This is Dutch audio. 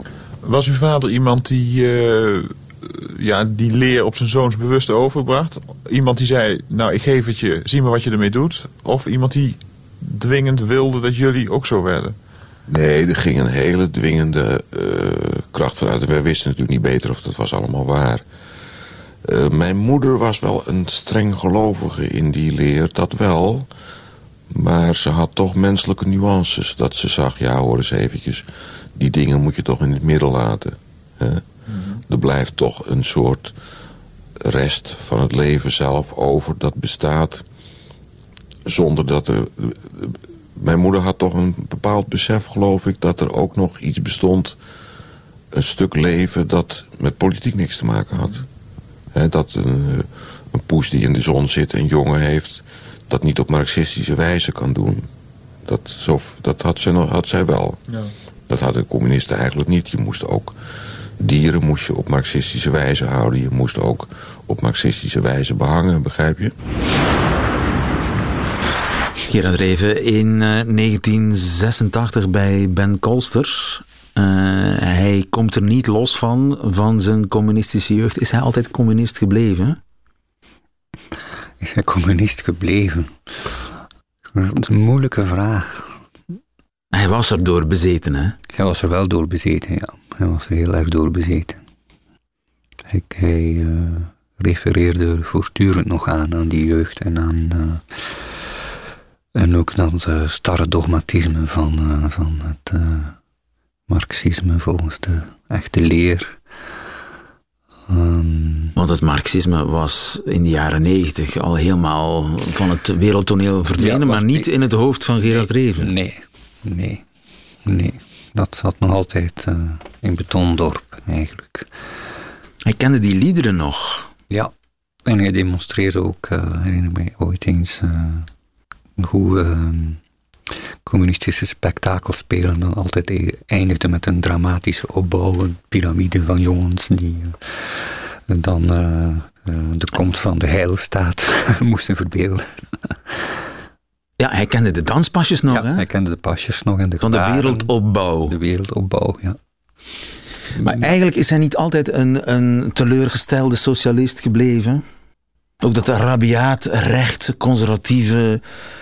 Was uw vader iemand die, uh, ja, die leer op zijn zoons bewust overbracht? Iemand die zei, nou ik geef het je, zie maar wat je ermee doet? Of iemand die dwingend wilde dat jullie ook zo werden? Nee, er ging een hele dwingende uh, kracht vanuit. Wij wisten natuurlijk niet beter of dat was allemaal waar. Uh, mijn moeder was wel een streng gelovige in die leer, dat wel. Maar ze had toch menselijke nuances. Dat ze zag, ja hoor eens eventjes, die dingen moet je toch in het midden laten. Hè? Mm -hmm. Er blijft toch een soort rest van het leven zelf over dat bestaat... zonder dat er mijn moeder had toch een bepaald besef, geloof ik... dat er ook nog iets bestond, een stuk leven... dat met politiek niks te maken had. He, dat een, een poes die in de zon zit, een jongen heeft... dat niet op marxistische wijze kan doen. Dat, zo, dat had, zij, had zij wel. Ja. Dat hadden communisten eigenlijk niet. Je moest ook dieren moest je op marxistische wijze houden. Je moest ook op marxistische wijze behangen, begrijp je? Gerard Reven, in 1986 bij Ben Kolster. Uh, hij komt er niet los van, van zijn communistische jeugd. Is hij altijd communist gebleven? Is hij communist gebleven? Dat is een moeilijke vraag. Hij was er door bezeten, hè? Hij was er wel door bezeten, ja. Hij was er heel erg door bezeten. Hij, hij uh, refereerde voortdurend nog aan, aan die jeugd en aan... Uh, en ook dat uh, starre dogmatisme van, uh, van het uh, marxisme volgens de echte leer. Um, Want het marxisme was in de jaren negentig al helemaal van het wereldtoneel verdwenen, ja, maar niet nee, in het hoofd van Gerard Reven. Nee, nee, nee. Dat zat nog altijd in Betondorp eigenlijk. Hij kende die liederen nog. Ja, en hij demonstreerde ook, herinner ik mij ooit eens hoe communistische spektakelspelen dan altijd eindigden met een dramatische opbouw, een piramide van jongens die uh, dan uh, de komst van de heilstaat moesten verbeelden. Ja, hij kende de danspasjes nog, ja, hè? hij kende de pasjes nog. En de van de wereldopbouw. De wereldopbouw, ja. Maar eigenlijk is hij niet altijd een, een teleurgestelde socialist gebleven. Ook dat rabiaat, recht, conservatieve